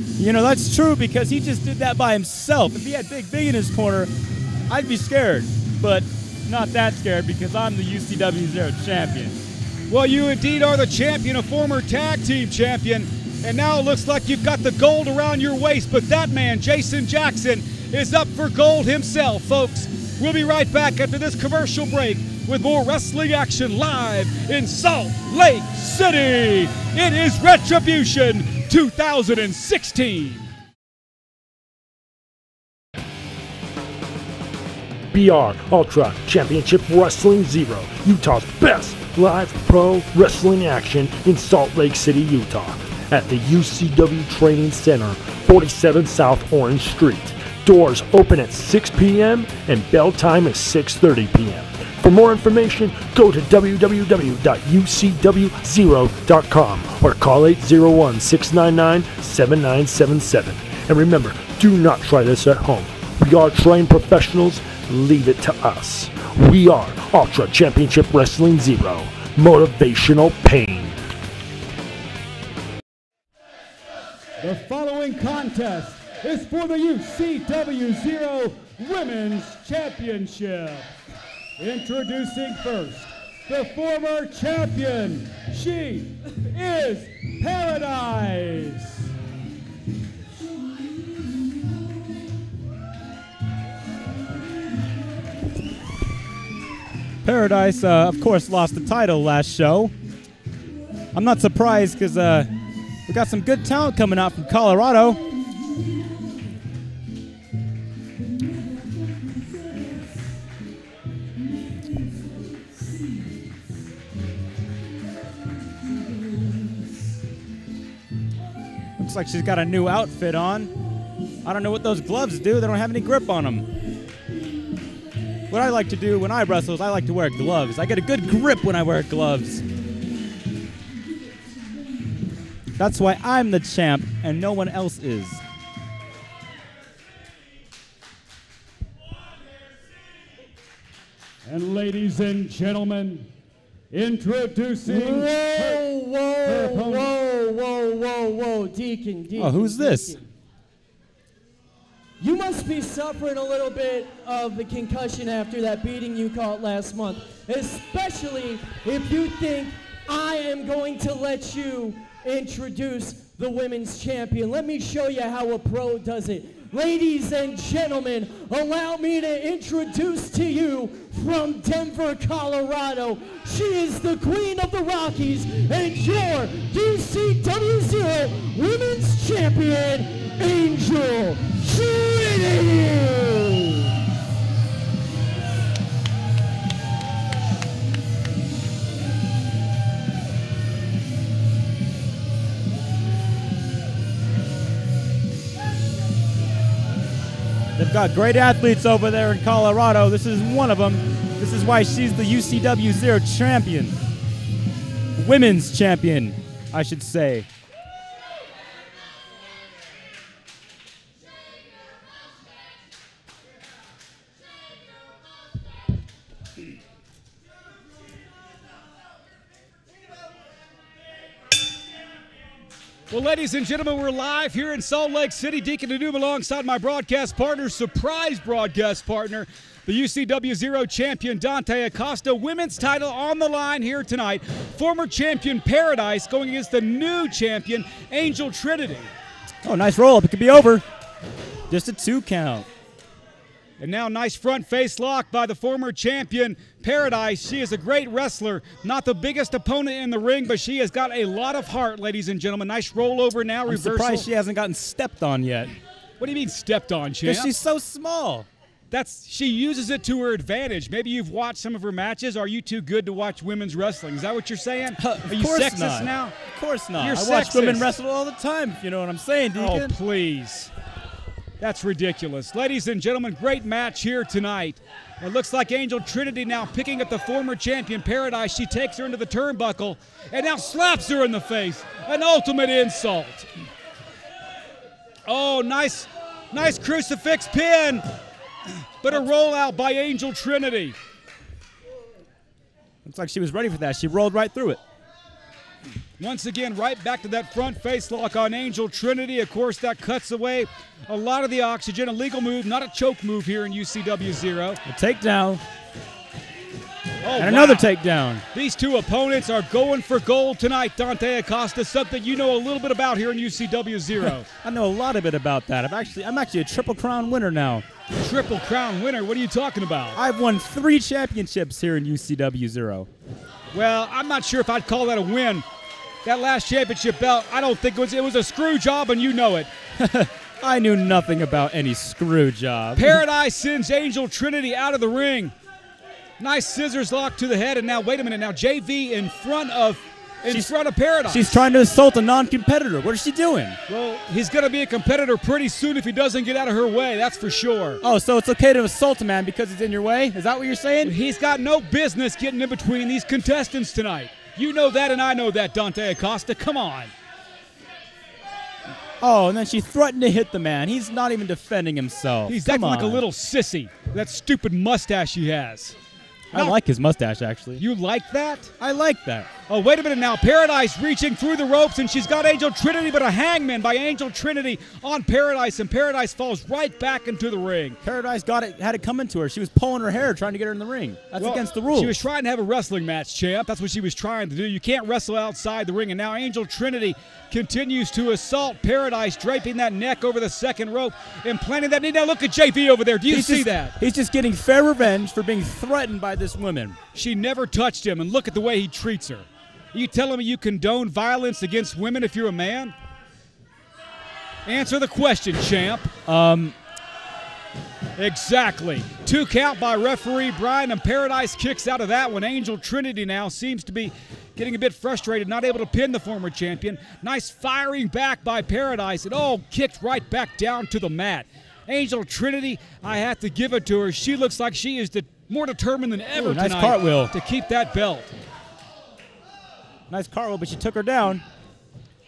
You know, that's true because he just did that by himself. If he had Big Big in his corner, I'd be scared. But not that scared because I'm the UCW Zero champion. Well, you indeed are the champion, a former tag team champion, and now it looks like you've got the gold around your waist. But that man, Jason Jaxon, is up for gold himself, folks. We'll be right back after this commercial break with more wrestling action live in Salt Lake City. It is Retribution 2016. BR Ultra Championship Wrestling Zero, Utah's best live pro wrestling action in Salt Lake City, Utah, at the UCW Training Center, 47 South Orange Street. Doors open at 6 p.m. and bell time is 6:30 p.m. For more information, go to www.ucw0.com or call 801-699-7977. And remember, do not try this at home. We are trained professionals. Leave it to us. We are Ultra Championship Wrestling Zero. Motivational pain. The following contest is for the UCW Zero Women's Championship. Introducing first, the former champion. She is Paradise. Paradise, uh, of course, lost the title last show. I'm not surprised because uh, we got some good talent coming out from Colorado. Looks like she's got a new outfit on. I don't know what those gloves do. They don't have any grip on them. What I like to do when I wrestle is I like to wear gloves. I get a good grip when I wear gloves. That's why I'm the champ and no one else is. And ladies and gentlemen, introducing Whoa, whoa, whoa, whoa, whoa, whoa, Deacon, Deacon. Oh, who's this? Deacon. You must be suffering a little bit of the concussion after that beating you caught last month, especially if you think I am going to let you introduce the women's champion. Let me show you how a pro does it. Ladies and gentlemen, allow me to introduce to you from Denver, Colorado. She is the queen of the Rockies and your DCW0 Women's Champion, Angel Trinity. Got great athletes over there in Colorado. This is one of them. This is why she's the UCW Zero champion. Women's champion. I should say. Well, ladies and gentlemen, we're live here in Salt Lake City. Deacon Doom alongside my broadcast partner, surprise broadcast partner, the UCW Zero champion Dante Acosta. Women's title on the line here tonight. Former champion Paradise going against the new champion Angel Trinity. Oh, nice roll up. It could be over. Just a two count. And now, nice front face lock by the former champion Paradise. She is a great wrestler, not the biggest opponent in the ring, but she has got a lot of heart, ladies and gentlemen. Nice rollover now, I'm reversal. surprised she hasn't gotten stepped on yet. what do you mean stepped on, champ? Because she's so small. That's she uses it to her advantage. Maybe you've watched some of her matches. Are you too good to watch women's wrestling? Is that what you're saying? Uh, of Are you sexist not. now? Of course not. You're I watch women wrestle all the time, if you know what I'm saying, oh, Deacon. Oh, please. That's ridiculous. Ladies and gentlemen, great match here tonight. It looks like Angel Trinity now picking up the former champion Paradise. She takes her into the turnbuckle and now slaps her in the face. An ultimate insult. Oh, nice, nice crucifix pin. But a rollout by Angel Trinity. Looks like she was ready for that. She rolled right through it. Once again, right back to that front face lock on Angel Trinity. Of course, that cuts away a lot of the oxygen. A legal move, not a choke move here in UCW Zero. A takedown. Oh, And another wow. takedown. These two opponents are going for gold tonight. Dante Acosta, something you know a little bit about here in UCW Zero. I know a lot of it about that. I'm actually I'm actually a triple crown winner now. Triple Crown winner. What are you talking about? I've won three championships here in UCW Zero. Well, I'm not sure if I'd call that a win. That last championship belt, I don't think it was. It was a screw job, and you know it. I knew nothing about any screw job. Paradise sends Angel Trinity out of the ring. Nice scissors lock to the head, and now wait a minute. Now JV in front of in She's- front of Paradise. She's trying to assault a non-competitor. What is she doing? well, he's going to be a competitor pretty soon if he doesn't get out of her way. That's for sure. Oh, so it's okay to assault a man because he's in your way? Is that what you're saying? He's got no business getting in between these contestants tonight. You know that, and I know that, Dante Acosta. Come on. Oh, and then she threatened to hit the man. He's not even defending himself. He's Come acting like a little sissy. That stupid mustache he has. I like his mustache actually. You like that? I like that. Oh, wait a minute now. Paradise reaching through the ropes, and she's got Angel Trinity, but a hangman by Angel Trinity on Paradise, and Paradise falls right back into the ring. Paradise got it, had it coming to her. She was pulling her hair trying to get her in the ring. That's Well, against the rules. She was trying to have a wrestling match, champ. That's what she was trying to do. You can't wrestle outside the ring. And now Angel Trinity continues to assault Paradise, draping that neck over the second rope and planting that knee. Now look at JV over there. Do you He's see just- that? He's just getting fair revenge for being threatened by this woman. She never touched him, and look at the way he treats her. Are you telling me you condone violence against women if you're a man? Answer the question, champ. Um, Exactly. Two count by referee Brian, and Paradise kicks out of that one. Angel Trinity now seems to be getting a bit frustrated, not able to pin the former champion. Nice firing back by Paradise, and all kicked right back down to the mat. Angel Trinity, I have to give it to her. She looks like she is de- more determined than ever Ooh, nice tonight cartwheel. to keep that belt. nice cartwheel, but she took her down.